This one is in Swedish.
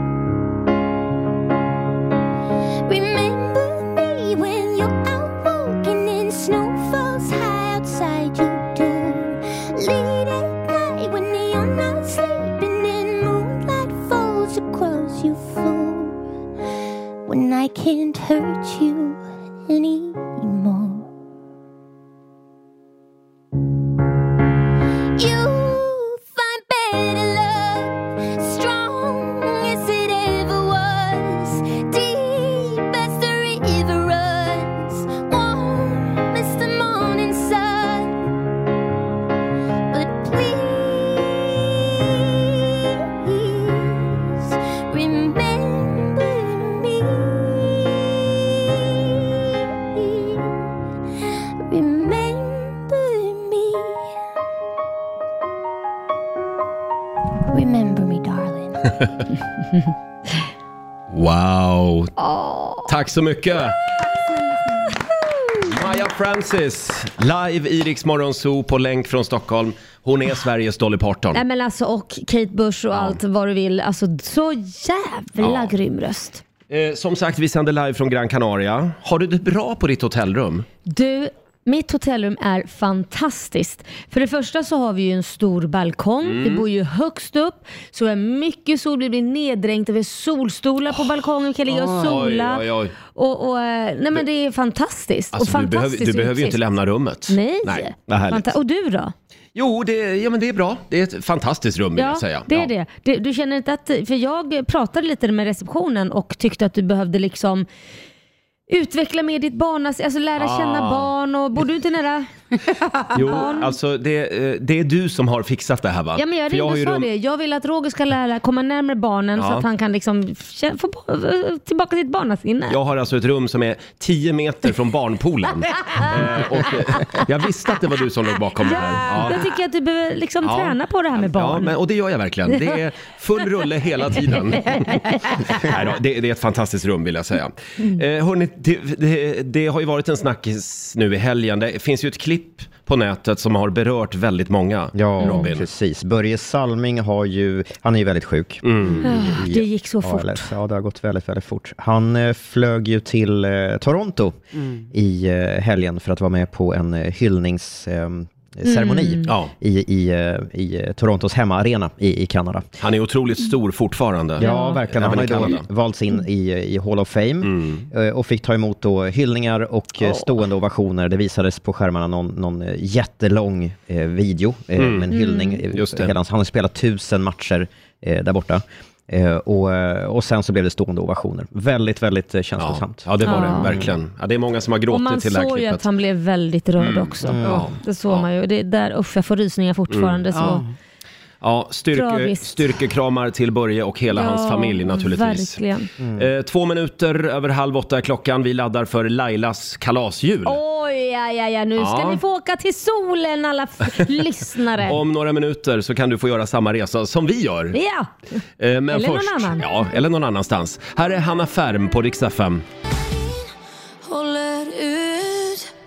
Remember me when you're out walking and snow falls high outside your door. Late at night when you're not sleeping and moonlight falls across your floor. When I can't hurt you anymore. You find better love, strong as it ever was, deep as the river runs, warm as the morning sun. But please remember me. Remember me. Remember me, darling. Wow! Tack så mycket! Maja Francis, live i Rix Morgon Zoo på länk från Stockholm. Hon är Sveriges Dolly Parton. Nej men alltså och Kate Bush och allt vad du vill. Alltså så jävla Ja. grym röst. Eh, som sagt, vi sänder live från Gran Canaria. Har du det bra på ditt hotellrum? Du, Mitt hotellrum är fantastiskt. För det första så har vi ju en stor balkong. Mm. Vi bor ju högst upp, så vi har mycket sol. Vi blir neddränkta. Vi har solstolar på balkongen. Vi kan ligga och Oj, sola. oj, oj. Och, och, eh, nej men det är fantastiskt. och Alltså, du, behöver, fantastisk du behöver ju utsikt. inte lämna rummet. Nej. vad härligt. Fanta- och du då? Jo, det, ja, men det är bra. Det är ett fantastiskt rum vill Ja, jag säga. det är det. Du, du känner inte att, för jag pratade lite med receptionen och tyckte att du behövde liksom utveckla mer ditt barn, alltså lära Ah. känna barn och bor du inte nära? Jo, alltså det, eh, det är du som har fixat det här va? Ja men jag För ringde har och ju sa rum- det, jag vill att Roger ska lära komma närmare barnen så Ja. att han kan liksom kä- få bo- tillbaka sitt barnasinne. Jag har alltså ett rum som är 10 meter från barnpoolen. eh, och, eh, jag visste att det var du som låg bakom det här. Jag tycker att du behöver liksom Ja. träna på det här Ja, med barn. men, och det gör jag verkligen. Det är full rulle hela tiden. Nej då, det, det är ett fantastiskt rum vill jag säga. Mm. Eh, hörni, det, det, det har ju varit en snackis nu i helgen. Det finns ju ett klipp på nätet som har berört väldigt många. Ja, Robin. precis. Börje Salming har ju, han är ju väldigt sjuk. Mm. Ah, det gick så fort. ALS. Ja, det har gått väldigt, väldigt fort. Han eh, flög ju till eh, Toronto Mm. i eh, helgen för att vara med på en eh, hyllnings... Eh, ceremoni Mm. Ja. i, i, eh, i eh, Torontos hemmaarena i, i Kanada. Han är otroligt stor fortfarande. Ja, verkligen. Han Även i har ju Kanada. då valts in i, i Hall of Fame Mm. eh, och fick ta emot då hyllningar och eh, stående ovationer. Det visades på skärmarna någon, någon eh, jättelång eh, video eh, Mm. med en hyllning. Mm. eh, Just det. hela hans- Han har spelat tusen matcher eh, där borta. Eh, och, eh, och sen så blev det stående ovationer. Väldigt, väldigt eh, känslosamt. Ja, det var Ja. det. Verkligen. Ja, det är många som har Och gråtit man till det här såg ju klippet. att han blev väldigt rörd Mm. också. Mm. Ja. Det såg man ju. Och Det är där, usch jag får rysningar fortfarande. Mm. Så. Ja. Ja, styrke, Tragiskt. styrkekramar till Börje och hela Ja, hans familj naturligtvis. verkligen. Eh, två minuter över halv åtta är klockan. Vi laddar för Lailas kalasjul. Oj, ja, ja, ja. nu ska Ja. ni få åka till solen alla f- lyssnare. Om några minuter så kan du få göra samma resa som vi gör. Ja, Eh, men Eller någon först, annan. Ja, eller någon annanstans. Här är Hanna Färm på Rix FM. Håller ut.